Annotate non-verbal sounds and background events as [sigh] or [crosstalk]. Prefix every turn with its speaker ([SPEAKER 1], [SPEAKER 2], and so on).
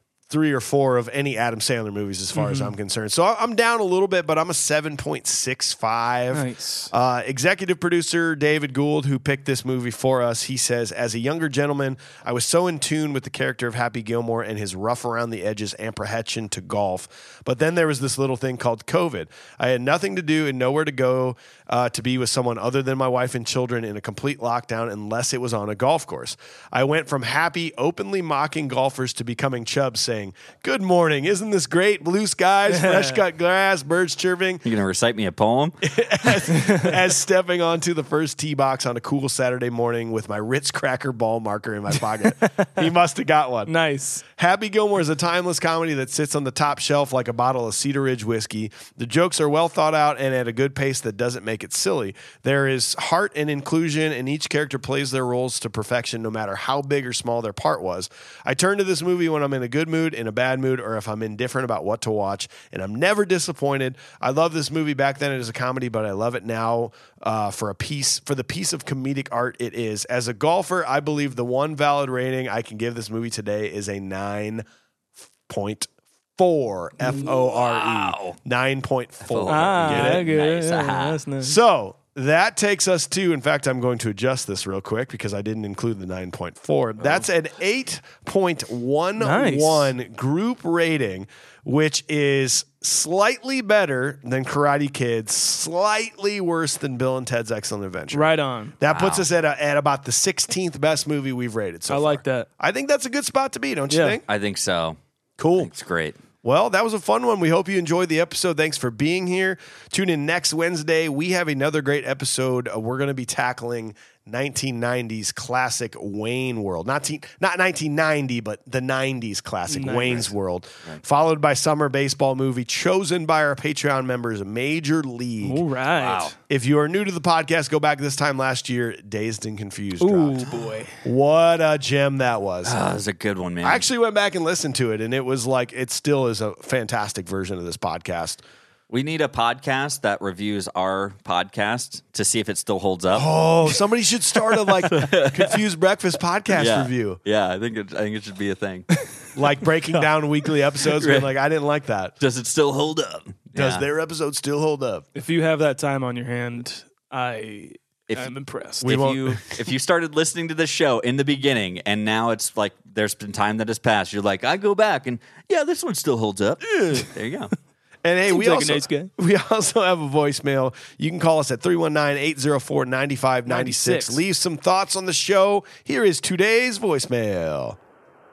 [SPEAKER 1] three or four of any adam sandler movies as far as i'm concerned so I- i'm down a little bit but i'm a 7.65
[SPEAKER 2] Nice.
[SPEAKER 1] uh, executive producer david gould who picked this movie for us he says as a younger gentleman i was so in tune with the character of happy gilmore and his rough around the edges apprehension to golf but then there was this little thing called covid i had nothing to do and nowhere to go uh, to be with someone other than my wife and children in a complete lockdown unless it was on a golf course. I went from happy, openly mocking golfers to becoming chubs saying, Good morning, isn't this great? Blue skies, fresh cut grass, birds chirping,
[SPEAKER 3] you going to recite me a
[SPEAKER 1] [laughs]
[SPEAKER 3] poem?
[SPEAKER 1] as stepping onto the first tee box on a cool Saturday morning with my Ritz cracker ball marker in my pocket. he must have got one.
[SPEAKER 2] Nice.
[SPEAKER 1] Happy Gilmore is a timeless comedy that sits on the top shelf like a bottle of Cedar Ridge whiskey. The jokes are well thought out and at a good pace that doesn't make it silly. There is heart and inclusion, and each character plays their roles to perfection no matter how big or small their part was. I turn to this movie when I'm in a good mood, in a bad mood, or if I'm indifferent about what to watch, and I'm never disappointed. I love this movie back then as a comedy, but I love it now uh, for a piece for the piece of comedic art it is. As a golfer, I believe the one valid rating I can give this movie today is a nine point four F O R E nine point four.
[SPEAKER 2] Ah,
[SPEAKER 1] Get it?
[SPEAKER 2] good. Yeah, that's nice.
[SPEAKER 1] So that takes us to, in fact, I'm going to adjust this real quick because I didn't include the 9.4. That's an 8.11 group rating, which is slightly better than Karate Kid, slightly worse than Bill and Ted's Excellent Adventure.
[SPEAKER 2] Right on.
[SPEAKER 1] That puts us at, a, at about the 16th best movie we've rated so
[SPEAKER 2] I
[SPEAKER 1] far.
[SPEAKER 2] like that.
[SPEAKER 1] I think that's a good spot to be, don't you
[SPEAKER 2] Yeah.
[SPEAKER 1] think?
[SPEAKER 3] I think so.
[SPEAKER 1] Cool.
[SPEAKER 3] It's great.
[SPEAKER 1] Well, that was a fun one. We hope you enjoyed the episode. Thanks for being here. Tune in next Wednesday. We have another great episode. Uh, We're going to be tackling 1990s classic Wayne World. Not teen, not 1990, but the 90s classic Wayne's World, followed by summer baseball movie chosen by our Patreon members, Major League.
[SPEAKER 2] All right.
[SPEAKER 1] If you are new to the podcast, go back this time last year, Dazed and Confused
[SPEAKER 2] Ooh
[SPEAKER 1] dropped.
[SPEAKER 2] boy.
[SPEAKER 1] What a gem that was.
[SPEAKER 3] Ah, that was a good one, man.
[SPEAKER 1] I actually went back and listened to it, and it was like it still is a fantastic version of this podcast.
[SPEAKER 3] we need a podcast that reviews our podcast to see if it still holds up.
[SPEAKER 1] Oh, somebody should start a
[SPEAKER 2] [laughs]
[SPEAKER 1] like confused breakfast podcast
[SPEAKER 3] yeah.
[SPEAKER 1] review,
[SPEAKER 3] Yeah, I think it, I think it should be a thing. [laughs]
[SPEAKER 1] like
[SPEAKER 2] [laughs]
[SPEAKER 1] breaking down weekly episodes. Being like, I didn't like that.
[SPEAKER 3] Does it still hold up?
[SPEAKER 1] Does
[SPEAKER 3] Yeah.
[SPEAKER 1] their episode still hold up?
[SPEAKER 2] If you have that time on your hand, I
[SPEAKER 3] If-
[SPEAKER 2] am impressed.
[SPEAKER 3] if
[SPEAKER 1] won't-
[SPEAKER 2] [laughs]
[SPEAKER 3] you if you started listening to this show in the beginning and now it's like there's been time that has passed, you're like, I go back and yeah, this one still holds up. there you go.
[SPEAKER 1] And hey,
[SPEAKER 2] Seems
[SPEAKER 1] we
[SPEAKER 2] like
[SPEAKER 1] also,
[SPEAKER 2] a nice guy.
[SPEAKER 1] [laughs] we also have a voicemail. You can call us at 319-804-9596. Leave some thoughts on the show. Here is today's voicemail.